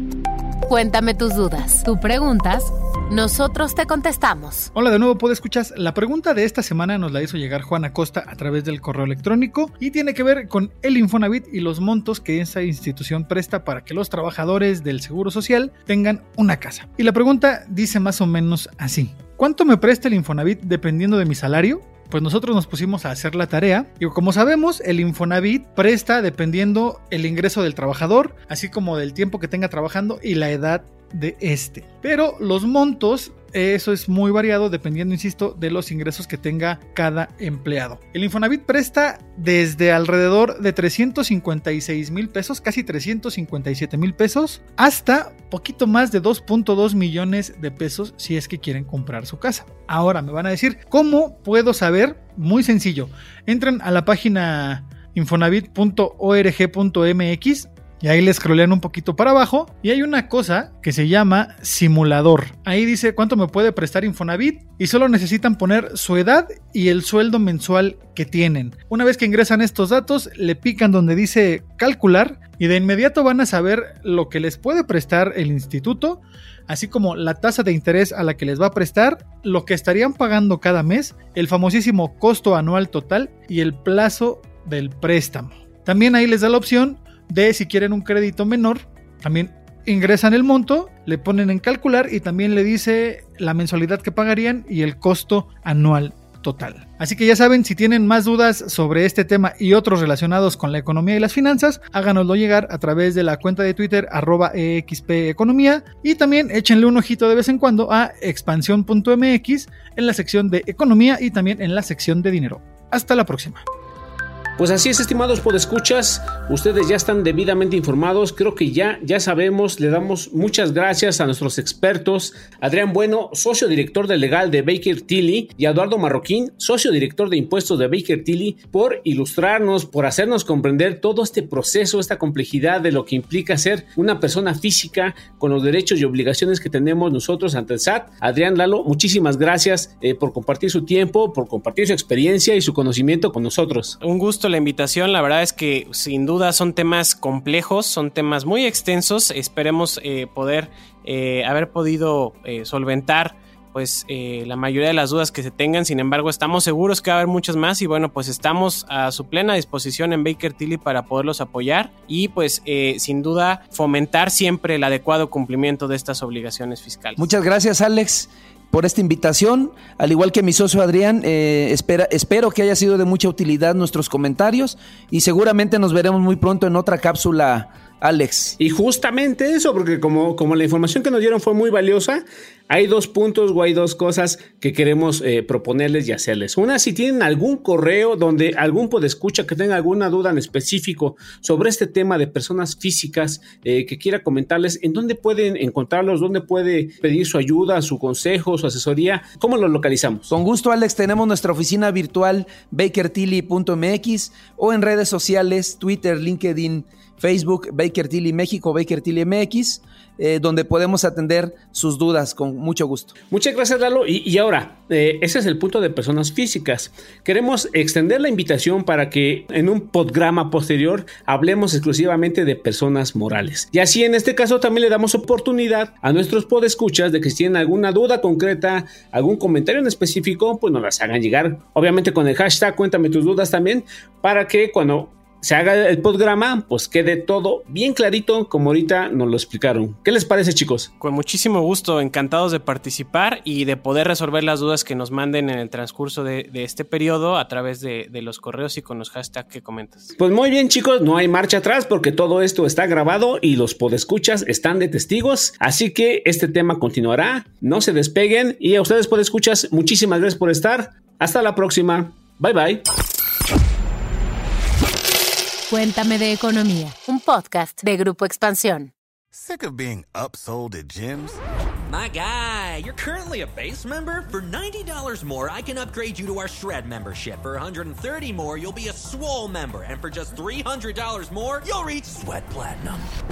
Cuéntame tus dudas. Tú preguntas, nosotros te contestamos. Hola de nuevo, ¿puedo escuchas? La pregunta de esta semana nos la hizo llegar Juan Acosta a través del correo electrónico y tiene que ver con el Infonavit y los montos que esa institución presta para que los trabajadores del Seguro Social tengan una casa. Y la pregunta dice más o menos así. ¿Cuánto me presta el Infonavit dependiendo de mi salario? pues nosotros nos pusimos a hacer la tarea y como sabemos el Infonavit presta dependiendo el ingreso del trabajador, así como del tiempo que tenga trabajando y la edad de este. Pero los montos eso es muy variado dependiendo, insisto, de los ingresos que tenga cada empleado. El Infonavit presta desde alrededor de 356 mil pesos, casi 357 mil pesos, hasta poquito más de 2.2 millones de pesos si es que quieren comprar su casa. Ahora me van a decir, ¿cómo puedo saber? Muy sencillo. Entran a la página infonavit.org.mx y ahí les scrollean un poquito para abajo y hay una cosa que se llama simulador. Ahí dice cuánto me puede prestar Infonavit y solo necesitan poner su edad y el sueldo mensual que tienen. Una vez que ingresan estos datos, le pican donde dice calcular y de inmediato van a saber lo que les puede prestar el instituto, así como la tasa de interés a la que les va a prestar, lo que estarían pagando cada mes, el famosísimo costo anual total y el plazo del préstamo. También ahí les da la opción de si quieren un crédito menor, también ingresan el monto, le ponen en calcular y también le dice la mensualidad que pagarían y el costo anual total. Así que ya saben, si tienen más dudas sobre este tema y otros relacionados con la economía y las finanzas, háganoslo llegar a través de la cuenta de Twitter arroba Economía y también échenle un ojito de vez en cuando a expansión.mx en la sección de economía y también en la sección de dinero. Hasta la próxima. Pues así es, estimados podescuchas, ustedes ya están debidamente informados, creo que ya, ya sabemos, le damos muchas gracias a nuestros expertos, Adrián Bueno, socio director de legal de Baker Tilly, y Eduardo Marroquín, socio director de impuestos de Baker Tilly, por ilustrarnos, por hacernos comprender todo este proceso, esta complejidad de lo que implica ser una persona física con los derechos y obligaciones que tenemos nosotros ante el SAT. Adrián Lalo, muchísimas gracias eh, por compartir su tiempo, por compartir su experiencia y su conocimiento con nosotros. Un gusto la invitación. La verdad es que sin duda son temas complejos, son temas muy extensos. Esperemos eh, poder eh, haber podido eh, solventar pues la mayoría de las dudas que se tengan. Sin embargo, estamos seguros que va a haber muchas más y bueno, pues estamos a su plena disposición en Baker Tilly para poderlos apoyar y pues sin duda fomentar siempre el adecuado cumplimiento de estas obligaciones fiscales. Muchas gracias, Alex por esta invitación. Al igual que mi socio Adrián, eh, espera, espero que haya sido de mucha utilidad nuestros comentarios y seguramente nos veremos muy pronto en otra cápsula Alex. Y justamente eso, porque como, como la información que nos dieron fue muy valiosa, hay dos puntos o hay dos cosas que queremos eh, proponerles y hacerles. Una, si tienen algún correo donde algún podescucha que tenga alguna duda en específico sobre este tema de personas físicas eh, que quiera comentarles, ¿en dónde pueden encontrarlos? ¿Dónde puede pedir su ayuda, su consejo, su asesoría? ¿Cómo lo localizamos? Con gusto, Alex, tenemos nuestra oficina virtual bakertilly.mx o en redes sociales, Twitter, LinkedIn, Facebook, Baker Tilly México, Baker Tilly MX, eh, donde podemos atender sus dudas con mucho gusto. Muchas gracias, Lalo. Y, ahora, eh, ese es el punto de personas físicas. Queremos extender la invitación para que en un programa posterior hablemos exclusivamente de personas morales. Y así, en este caso, también le damos oportunidad a nuestros podescuchas de que si tienen alguna duda concreta, algún comentario en específico, pues nos las hagan llegar. Obviamente con el hashtag cuéntame tus dudas también, para que cuando se haga el programa, pues quede todo bien clarito como ahorita nos lo explicaron. ¿Qué les parece chicos? Con muchísimo gusto, encantados de participar y de poder resolver las dudas que nos manden en el transcurso de, este periodo a través de, los correos y con los hashtags que comentas. Pues muy bien chicos, no hay marcha atrás porque todo esto está grabado y los podescuchas están de testigos, así que este tema continuará, no se despeguen y a ustedes podescuchas, muchísimas gracias por estar, hasta la próxima, bye bye. Cuéntame de Economía, un podcast de Grupo Expansión. Sick of being upsold at gyms? My guy, you're currently a base member. For $90 more, I can upgrade you to our Shred membership. For $130 more, you'll be a Swole member. And for just $300 more, you'll reach Sweat Platinum.